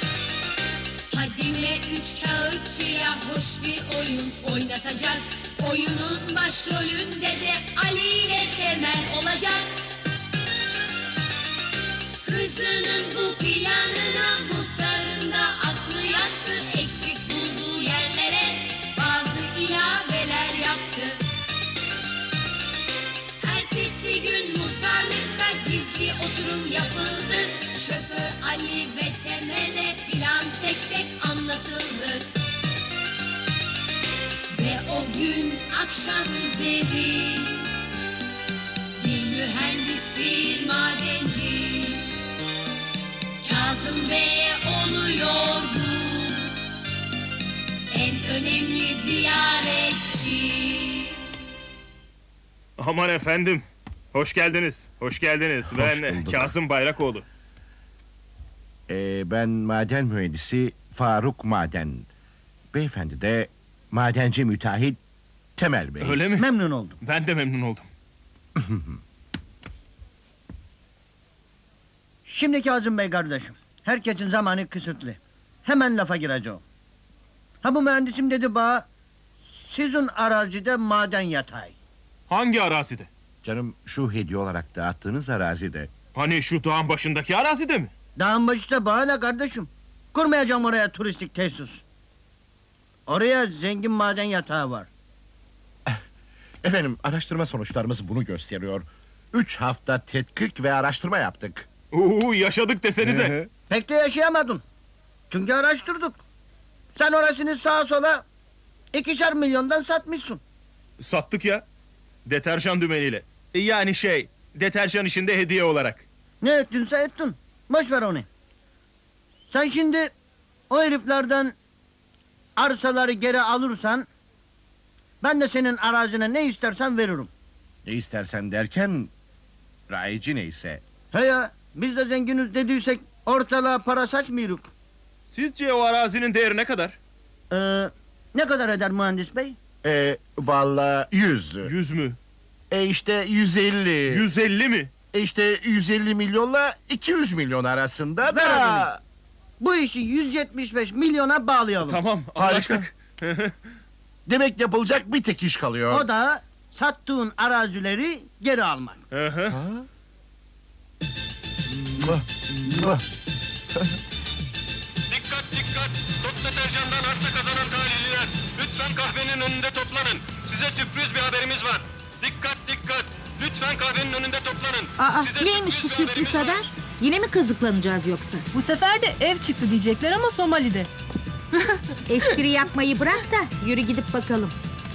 üç kağıtçıya hoş bir oyun oynatacak. Oyunun başrolünde de Ali ile Temel olacak. Kızının bu planına muhtarın da aklı yattı. Eksik bulduğu yerlere bazı ilaveler yaptı. Ertesi gün muhtarlıkta gizli oturum yapıldı. Şoför Ali ve Temel'e plan tek tek anlatıldı. Ve o gün akşam üzeri bir mühendis bir madenci Kazım Bey'e oluyordu en önemli ziyaretçi. Aman efendim. Hoş geldiniz. Hoş geldiniz. ben bulduk. Kasım Bayrakoğlu. Ee, ben maden mühendisi Faruk Maden. Beyefendi de madenci müteahhit Temel Bey. Öyle mi? Memnun oldum. Ben de memnun oldum. Şimdi Kazım Bey kardeşim. Herkesin zamanı kısıtlı. Hemen lafa gireceğim. Ha bu mühendisim dedi bana sizin arazide maden yatay. Hangi arazide? Canım şu hediye olarak dağıttığınız arazide. Hani şu dağın başındaki arazide mi? Dağın başında bana ne kardeşim? Kurmayacağım oraya turistik tesis. Oraya zengin maden yatağı var. Efendim araştırma sonuçlarımız bunu gösteriyor. Üç hafta tetkik ve araştırma yaptık. Uuu yaşadık desenize. Pek de yaşayamadın. Çünkü araştırdık. Sen orasını sağa sola ikişer milyondan satmışsın. Sattık ya. Deterjan dümeniyle. Yani şey, deterjan işinde hediye olarak. Ne ettinse ettin. Boş ver onu. Sen şimdi o heriflerden arsaları geri alırsan Ben de senin arazine ne istersen veririm. Ne istersen derken... Rayici neyse. He ya biz de zenginiz dediysek ortalığa para saçmıyoruz. Sizce o arazinin değeri ne kadar? Ee, ne kadar eder mühendis bey? E, valla yüz. Yüz mü? E işte 150. 150 mi? İşte 150 milyonla 200 milyon arasında da... adını. Bu işi 175 milyona bağlayalım. Tamam Harika. Demek yapılacak bir tek iş kalıyor. O da sattığın arazileri geri almak. Dikkat dikkat! Tot deterjandan arsa kazanan talihliler. Lütfen kahvenin önünde toplanın. Size sürpriz bir haberimiz var. Dikkat dikkat! Lütfen kahvenin önünde toplanın. Aa, Size neymiş bu bir sürpriz haberimiz var. haber? Yine mi kazıklanacağız yoksa? Bu sefer de ev çıktı diyecekler ama Somali'de. Espri yapmayı bırak da yürü gidip bakalım.